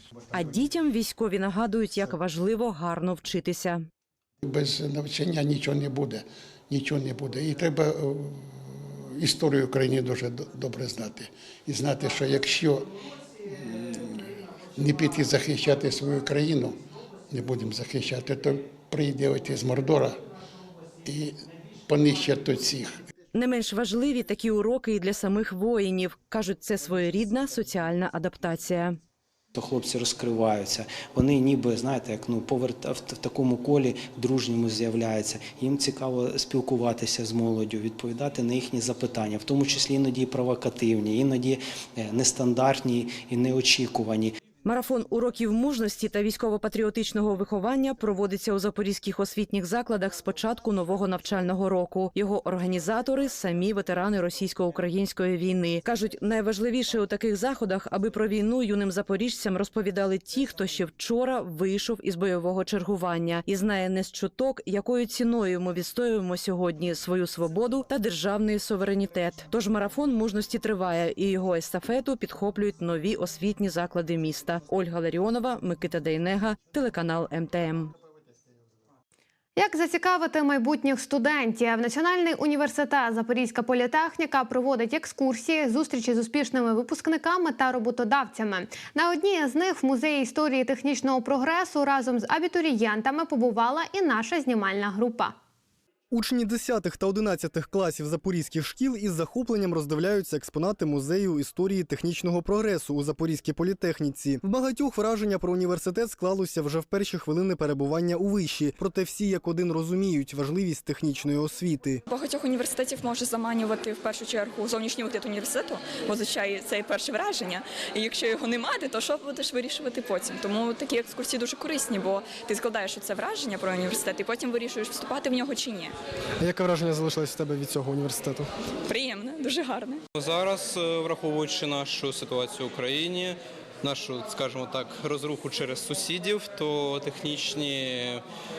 А дітям військові нагадують, як важливо гарно вчитися. Без навчання нічого не буде. Нічого не буде. І треба е, історію України дуже добре знати. І знати, що якщо не піти захищати свою країну, не будемо захищати, то прийде отець з Мордора і понищать тут всіх. Не менш важливі такі уроки і для самих воїнів. кажуть, це своєрідна соціальна адаптація. То хлопці розкриваються. Вони ніби знаєте, як ну поверт в, такому колі дружньому з'являються. Їм цікаво спілкуватися з молоддю, відповідати на їхні запитання, в тому числі іноді провокативні, іноді е, нестандартні і неочікувані. Марафон уроків мужності та військово-патріотичного виховання проводиться у запорізьких освітніх закладах з початку нового навчального року. Його організатори самі ветерани російсько-української війни кажуть, найважливіше у таких заходах, аби про війну юним запоріжцям розповідали ті, хто ще вчора вийшов із бойового чергування і знає не з чуток, якою ціною ми відстоюємо сьогодні свою свободу та державний суверенітет. Тож марафон мужності триває, і його естафету підхоплюють нові освітні заклади міста. Ольга Ларіонова, Микита Дейнега, телеканал МТМ. Як зацікавити майбутніх студентів? Національний університет Запорізька політехніка проводить екскурсії, зустрічі з успішними випускниками та роботодавцями. На одній з них в музеї історії технічного прогресу разом з абітурієнтами побувала і наша знімальна група. Учні 10 та 11 класів запорізьких шкіл із захопленням роздивляються експонати музею історії технічного прогресу у Запорізькій політехніці. В багатьох враження про університет склалося вже в перші хвилини перебування у виші. Проте всі як один розуміють важливість технічної освіти. Багатьох університетів може заманювати в першу чергу зовнішній вигляд університету, бо звичайно це і перше враження. І якщо його не мати, то що будеш вирішувати потім? Тому такі екскурсії дуже корисні, бо ти складаєш це враження про університет і потім вирішуєш, вступати в нього чи ні. Яке враження залишилось в тебе від цього університету? Приємне, дуже гарне. Зараз, е, враховуючи нашу ситуацію в Україні, нашу, скажімо так, розруху через сусідів, то технічні